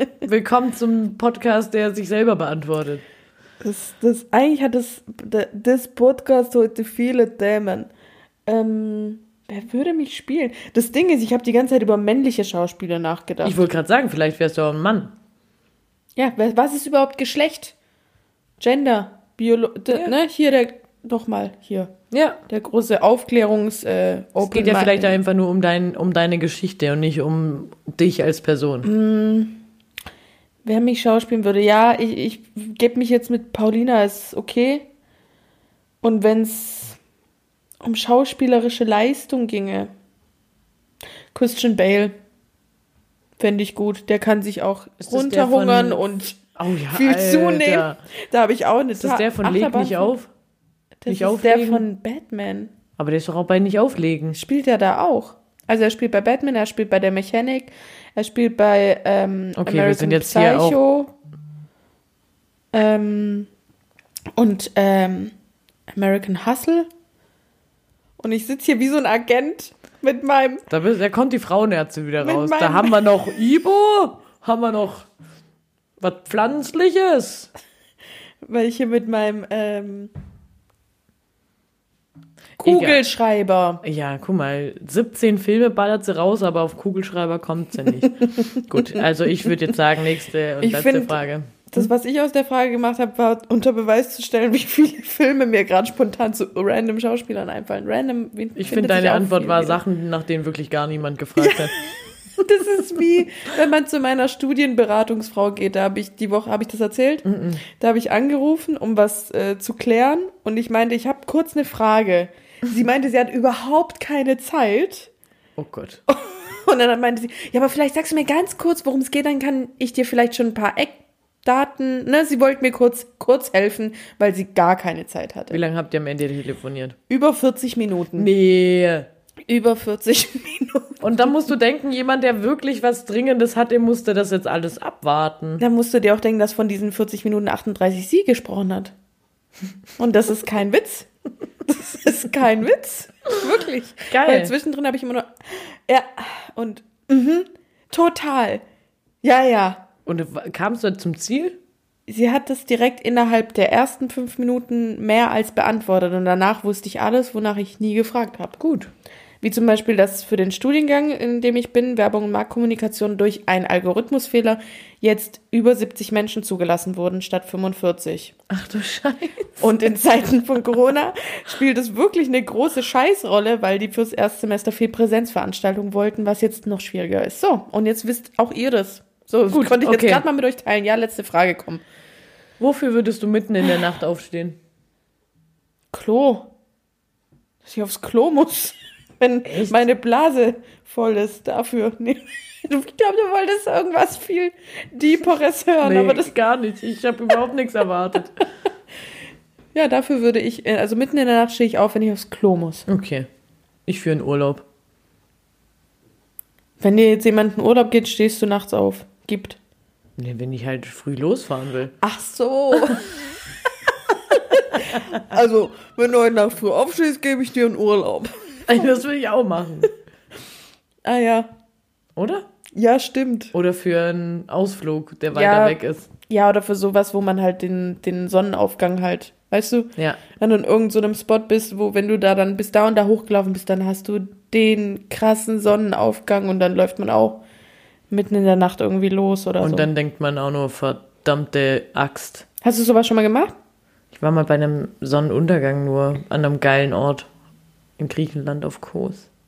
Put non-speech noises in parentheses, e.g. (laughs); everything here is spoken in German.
Willkommen zum Podcast, der sich selber beantwortet. Das, das, eigentlich hat das, da- das Podcast heute viele Themen. Ähm, wer würde mich spielen? Das Ding ist, ich habe die ganze Zeit über männliche Schauspieler nachgedacht. Ich wollte gerade sagen, vielleicht wärst du auch ein Mann. ja, wer- was ist überhaupt Geschlecht? Gender, Biolo... d- Ja. Ne, hier der... Nochmal, hier. Ja. Der große Aufklärungs... Äh, Es geht ja vielleicht einfach nur um, dein, um deine Geschichte und nicht um dich als Mm. Person. Wer mich schauspielen würde, ja, ich, ich gebe mich jetzt mit Paulina, ist okay. Und wenn es um schauspielerische Leistung ginge, Christian Bale fände ich gut. Der kann sich auch Ist das der runterhungern von- und Oh ja, viel Alter. zunehmen. Da habe ich auch eine Ist das der von Leg nicht auf? Das nicht ist der auflegen? von Batman. Aber der ist doch auch bei nicht auflegen. Spielt er da auch? Also er spielt bei Batman, er spielt bei der Mechanik, er spielt bei ähm, Okay, American wir sind jetzt Psycho. hier Ähm, und ähm, American Hustle. Und ich sitze hier wie so ein Agent mit meinem. Da, bist, da kommt die Frauenärztin wieder Mit raus. Da meinem- haben wir noch Ibo, haben wir noch was Pflanzliches. Weil ich hier mit meinem ähm, Egal. Kugelschreiber. Ja, guck mal, 17 Filme ballert sie raus, aber auf Kugelschreiber kommt (laughs) sie nicht. Gut, also ich würde jetzt sagen, nächste und Ich letzte find- Frage. Das, was ich aus der Frage gemacht habe, war unter Beweis zu stellen, (laughs) wie viele Filme mir gerade spontan zu random Schauspielern einfallen. Random. wen Ich finde, findet sich deine auch Antwort viel war wieder. Sachen, nach denen wirklich gar niemand gefragt hat. (laughs) Das ist wie, wenn man zu meiner Studienberatungsfrau geht. Da habe ich die Woche, habe ich das erzählt? Mhm. Da habe ich angerufen, um was äh, zu klären. Und ich meinte, ich habe kurz eine Frage. Sie meinte, sie hat überhaupt keine Zeit. Oh Gott. Und dann meinte sie, ja, aber vielleicht sagst du mir ganz kurz, worum es geht, dann kann ich dir vielleicht schon ein paar Eckdaten. Ne, sie wollte mir kurz, kurz helfen, weil sie gar keine Zeit Wie hatte. lange habt ihr am Ende telefoniert? Über 40 Minuten. Nee. Über 40 (laughs) Minuten. Und dann musst du denken, jemand, der wirklich was Dringendes hat, der musste das jetzt alles abwarten. Da musst du dir auch denken, dass von diesen 40 Minuten 38 sie gesprochen hat. Und das ist kein Witz. Das ist kein Witz. Wirklich. Geil. Weil zwischendrin habe ich immer nur. Ja, und mhm, total. Ja, ja. Und w- kamst du zum Ziel? Sie hat das direkt innerhalb der ersten fünf Minuten mehr als beantwortet und danach wusste ich alles, wonach ich nie gefragt habe. Gut. Wie zum Beispiel, dass für den Studiengang, in dem ich bin, Werbung und Marktkommunikation durch einen Algorithmusfehler jetzt über 70 Menschen zugelassen wurden statt 45. Ach du Scheiße. Und in Zeiten von Corona spielt es wirklich eine große Scheißrolle, weil die fürs Erstsemester viel Präsenzveranstaltungen wollten, was jetzt noch schwieriger ist. So, und jetzt wisst auch ihr das. So, das Gut, konnte ich okay. jetzt gerade mal mit euch teilen. Ja, letzte Frage, komm. Wofür würdest du mitten in der Nacht aufstehen? Klo. dass ich aufs Klo muss, (laughs) wenn Echt? meine Blase voll ist dafür. (laughs) Nee. Ich glaube, du wolltest irgendwas viel deeperes hören, Nee, aber das, gar nicht. Ich habe überhaupt nichts erwartet. ja, dafür würde ich, äh, also mitten in der Nacht stehe ich auf, wenn ich aufs Klo muss. Okay. Ich führe einen Urlaub. Wenn dir jetzt jemand in Urlaub geht, stehst du nachts auf. Gibt. Nee, wenn ich halt früh losfahren will. Ach so. (laughs) also, wenn du heute Nacht früh aufstehst, gebe ich dir einen Urlaub. Das will ich auch machen. Ah ja. Oder? Ja, stimmt. Oder für einen Ausflug, der weiter Ja. weg ist. Ja, oder für sowas, wo man halt den, den Sonnenaufgang halt, weißt du, Ja. wenn du in irgendeinem so einem Spot bist, wo wenn du da dann bis da und da hochgelaufen bist, dann hast du den krassen Sonnenaufgang und dann läuft man auch mitten in der Nacht irgendwie los oder Und so. dann denkt man auch nur, verdammte Axt. hast du sowas schon mal gemacht? Ich war mal bei einem Sonnenuntergang nur an einem geilen Ort in Griechenland auf Kos.